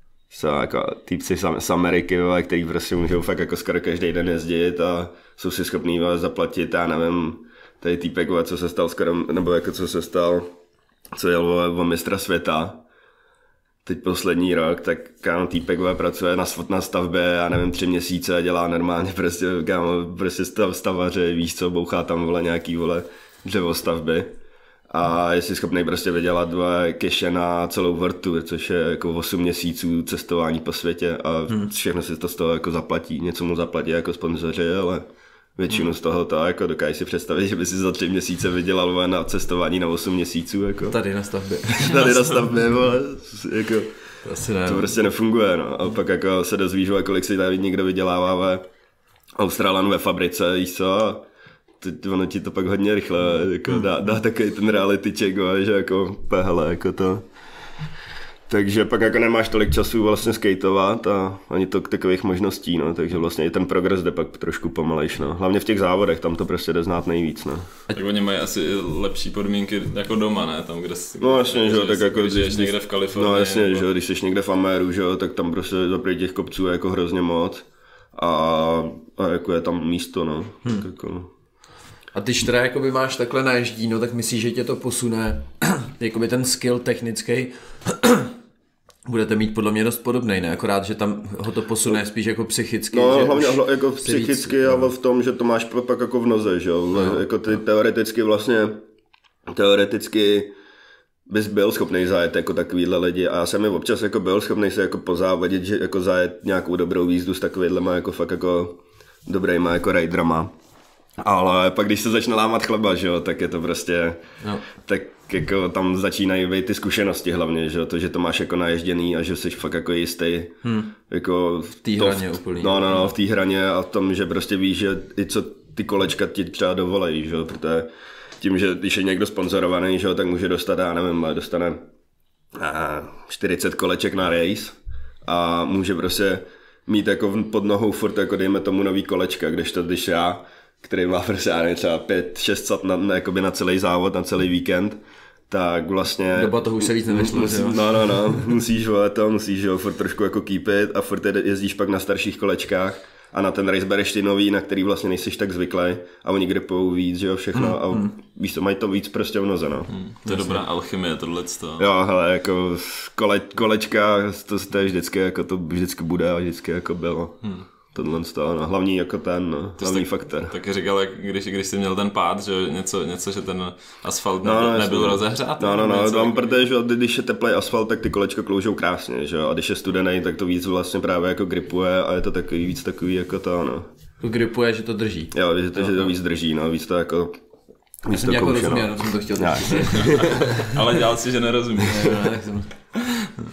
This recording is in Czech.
jsou jako týpci z, Ameriky, který prostě můžou fakt jako skoro každý den jezdit a jsou si schopní zaplatit, já nevím, tady týpek, co se stal skoro, nebo jako co se stal, co jel vole, o mistra světa, teď poslední rok, tak kámo týpek pracuje na, na stavbě, já nevím, tři měsíce a dělá normálně prostě, kámo, prostě stav, stavaře, víš co, bouchá tam vole nějaký vole dřevostavby a je si schopný prostě vydělat vole, keše na celou Tour, což je jako 8 měsíců cestování po světě a hmm. všechno si to z toho jako zaplatí, něco mu zaplatí jako sponzoři, ale většinu z toho to jako dokážeš si představit, že by si za tři měsíce vydělal na cestování na 8 měsíců, jako Tady na stavbě. tady na stavbě, vole, jako, Asi ne. to prostě nefunguje, no. A pak jako se dozvíš, kolik si tady někdo vydělává ve Australan ve fabrice, víš co, a teď ono ti to pak hodně rychle jako dá, dá takový ten reality check, že jako pehle, jako to. Takže pak jako nemáš tolik času vlastně skateovat a ani to takových možností, no, takže vlastně i ten progres jde pak trošku pomalejš, no. Hlavně v těch závodech, tam to prostě jde znát nejvíc, no. Tak oni mají asi lepší podmínky jako doma, ne? Tam, kde si, No jasně, že jo, tak jako když žiješ někde v Kalifornii. No jasně, nebo- že jo, když jsi někde v Améru, že jo, tak tam prostě zaprý těch kopců je jako hrozně moc a, a jako je tam místo, no. Hmm. Tak jako, A když teda jakoby máš takhle naježdí, no tak myslíš, že tě to posune, jakoby ten skill technický, budete mít podle mě dost podobný, ne? Akorát, že tam ho to posune spíš jako psychicky. No, že hlavně už jako víc- psychicky a v tom, že to máš pak jako v noze, že jo. Jako ty teoreticky vlastně, teoreticky bys byl schopný zajet jako takovýhle lidi a já jsem je občas jako byl schopný se jako pozávodit, že jako zajet nějakou dobrou výzdu s takovýhlema jako fakt jako dobrýma jako riderama. Ale pak když se začne lámat chleba, že jo, tak je to prostě, No. tak jako tam začínají být ty zkušenosti hlavně, že jo, to, že to máš jako naježděný a že jsi fakt jako jistý, hmm. jako v té hraně úplný. No, no, no, v té hraně a v tom, že prostě víš, že i co ty kolečka ti třeba dovolejí, že jo, protože tím, že když je někdo sponzorovaný, že jo, tak může dostat, já nevím, ale dostane a, 40 koleček na race a může prostě mít jako pod nohou furt jako dejme tomu nový kolečka, když to, když já který má prostě, já nevím, třeba 5-6 sat na, na, jakoby na celý závod, na celý víkend, tak vlastně... Doba toho už se víc nevyšlo, musí, No, no, no, musíš, vole, to musíš, jo, furt trošku jako keep it a furt jezdíš pak na starších kolečkách a na ten race bereš ty nový, na který vlastně nejsiš tak zvyklý a oni gripujou víc, že jo, všechno hmm, a hmm. víš to, mají to víc prostě v noze, no. Hmm, to je dobrá alchymie, tohle to. Jo, hele, jako kole, kolečka, to, to je vždycky, jako to vždycky bude a vždycky jako bylo. Hmm tohle z toho, no, hlavní jako ten, no, hlavní tak, faktor. Taky říkal, když, když jsi měl ten pád, že něco, něco že ten asfalt no, nebyl, no, nebyl no. rozehřát. No, no, no, tam, protože že, když je teplý asfalt, tak ty kolečka kloužou krásně, že a když je studený, tak to víc vlastně právě jako gripuje a je to takový víc takový jako to, no. To gripuje, že to drží. Jo, že to, no, že to víc drží, no, víc to jako já jsem jako rozuměl, no. jsem to chtěl Ale dělal si, že nerozumíš.